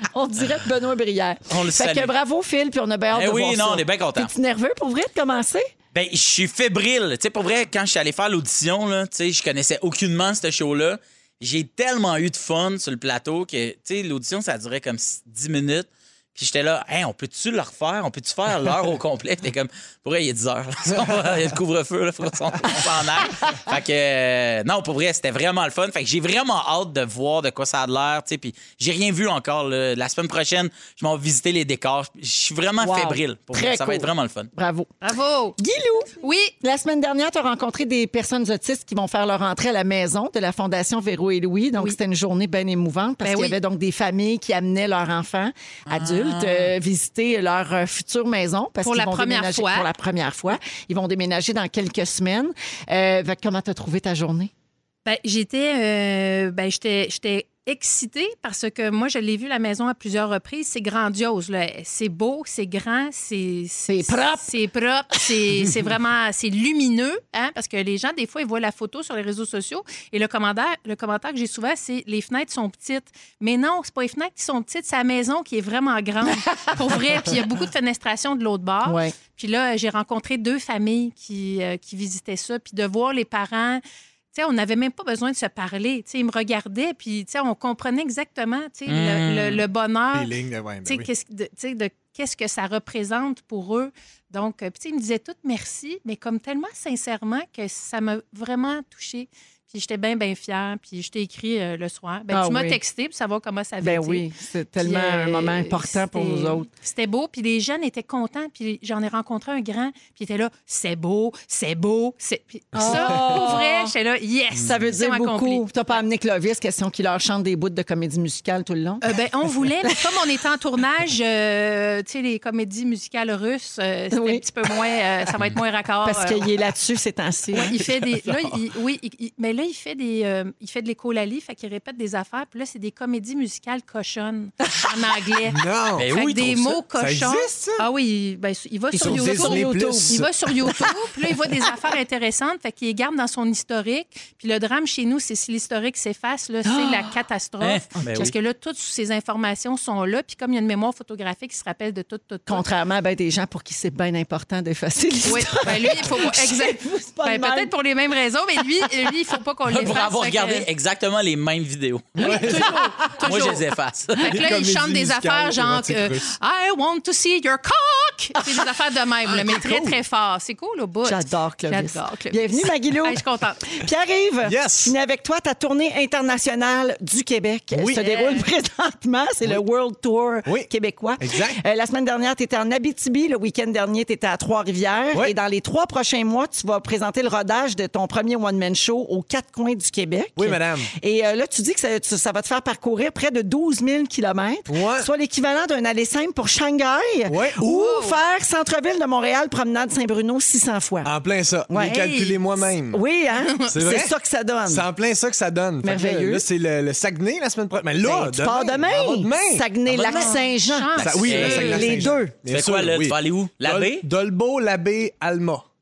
On dirait Benoît Brière. On le fait salue. que bravo, Phil, puis on a bien hâte Eh de oui, voir non, ça. on est bien content. T'es-tu nerveux pour vrai de commencer? Ben, je suis fébrile. Tu sais, pour vrai, quand je suis allé faire l'audition, là, tu sais, je connaissais aucunement ce show-là. J'ai tellement eu de fun sur le plateau que, tu sais, l'audition, ça durait comme s- 10 minutes. Puis j'étais là, hey, on peut-tu le refaire? On peut-tu faire l'heure au complet? Puis t'es comme, pour vrai, il est 10 heures. là. On va- Il y a le couvre-feu, là, faut qu'on s'en on s'en aille. Fait que, euh, non, pour vrai, c'était vraiment le fun. Fait que j'ai vraiment hâte de voir de quoi ça a l'air, tu sais. Puis j'ai rien vu encore, là. La semaine prochaine, je m'en vais visiter les décors. Je suis vraiment Wow. fébrile. Pour Très vrai. Ça cool. va être vraiment le fun. Bravo. Bravo. Guilou, Oui. la semaine dernière, tu as rencontré des personnes autistes qui vont faire leur entrée à la maison de la Fondation Véro et Louis. Donc, Oui. c'était une journée bien émouvante parce Ben qu'il oui. y Ah. avait donc des familles qui amenaient leurs enfants adultes euh, visiter leur euh, future maison parce Pour qu'ils la vont première déménager fois. pour la première fois. Ils vont déménager dans quelques semaines. Euh, fait que comment t'as trouvé ta journée? Ben, j'étais, euh, ben, j'étais, j'étais excitée parce que moi, je l'ai vu la maison à plusieurs reprises. C'est grandiose. là. C'est beau, c'est grand, c'est C'est propre. C'est propre, c'est c'est vraiment, c'est lumineux, hein, parce que les gens des fois ils voient la photo sur les réseaux sociaux et le commentaire, le commentaire que j'ai souvent, c'est les fenêtres sont petites. Mais non, c'est pas les fenêtres qui sont petites, c'est la maison qui est vraiment grande, pour vrai. Puis il y a beaucoup de fenestration de l'autre bord. Ouais. Puis là, j'ai rencontré deux familles qui, euh, qui visitaient ça. Puis de voir les parents, tu sais, on n'avait même pas besoin de se parler. Tu sais, ils me regardaient, puis tu sais, on comprenait exactement, tu sais, le, le- le Ah! bonheur, Les lignes, ouais, Mmh. ben tu sais, oui. qu'est-ce que- de- tu sais, de qu'est-ce que ça représente pour eux. Donc, euh, puis tu sais, ils me disaient toutes merci, mais comme tellement sincèrement que ça m'a vraiment touchée. Puis j'étais bien, bien fière. Puis je t'ai écrit euh, le soir. Ben, Ah tu m'as oui. texté pour savoir comment ça avait Ben été. oui, c'est tellement Puis, euh, un moment important pour c'était- nous autres. C'était beau, puis les jeunes étaient contents, puis j'en ai rencontré un grand, puis il était là, c'est beau, c'est beau, c'est. Puis ça, Oh! pour vrai, j'étais là, yes! Ça veut dire mission accomplie. beaucoup. T'as pas amené Clovis, question qu'il leur chante des bouts de comédie musicale tout le long? Euh, ben, on voulait, mais comme on était en tournage, euh, tu sais, les comédies musicales russes, euh, c'était Oui. un petit peu moins, euh, ça va être moins raccord. Parce euh, qu'il est là-dessus ces temps-ci. Ouais, hein? il fait des. Là, il- oui, il- il- mais là, il fait des. euh, il fait de l'écolalie, fait qu'il répète des affaires. Puis là, c'est des comédies musicales cochonnes en anglais. Non! Ben Fait oui, que des trouve ça. mots cochons. existe, ça? Ah oui, il- ben, il va sur sur YouTube. Disney+. Il va sur YouTube, puis là, il voit des affaires intéressantes, fait qu'il les garde dans son historique. Puis le drame chez nous, c'est si l'historique s'efface, là, c'est la catastrophe. Ah! Hein? Ben Parce oui. que là, toutes ces informations sont là, puis comme il y a une mémoire photographique qui se rappelle de tout, tout, tout. Contrairement à ben des gens pour qui c'est bien important d'effacer l'histoire. Oui, ben lui, il faut pas. Exact. Chez vous, c'est pas Ben, le même. peut-être pour les mêmes raisons, mais lui, lui il faut pas qu'on les pour fasse, avoir fait que- regardé exactement les mêmes vidéos. Toujours, Moi, je toujours. les efface. Fait que Des là, il comédies chante des musicales affaires genre érotiques euh, russes. I want to see your cock. C'est des affaires de même, là, mais très, très fort. C'est cool, au bout. Ah, J'adore Clovis. J'adore Clovis. Bienvenue, Maguilou. Hey, je suis contente. Pierre-Yves, Yes. finis avec toi ta tournée internationale du Québec. Oui. se déroule présentement. C'est le World Tour Oui. québécois. Exact. Euh, la semaine dernière, tu étais en Abitibi. Le week-end dernier, tu étais à Trois-Rivières. Oui. Et dans les trois prochains mois, tu vas présenter le rodage de ton premier one-man show aux quatre coins du Québec. Oui, madame. Et euh, là, tu dis que ça, tu- ça va te faire parcourir près de 12 000 kilomètres, Ouais. soit l'équivalent d'un aller simple pour Shanghai Ouais. ou faire centre-ville de Montréal, promenade Saint-Bruno 600 fois. En plein ça. Ouais. Mais calculez moi-même. Oui, hein? C'est vrai? ça que ça donne. C'est en plein ça que ça donne. Fait que là, Merveilleux. Là, c'est le, le Saguenay la semaine prochaine. Mais Ben, là, tu pars demain. on va demain. Saguenay, Lac-Saint-Jean. Chance. Ça- oui, Euh, le Saguenay-Lac-Saint-Jean. les deux. Tu Bien fais quoi, sûr, là? oui. Tu vas aller où? La Dol- baie? Dolbeau, l'abbé, Alma.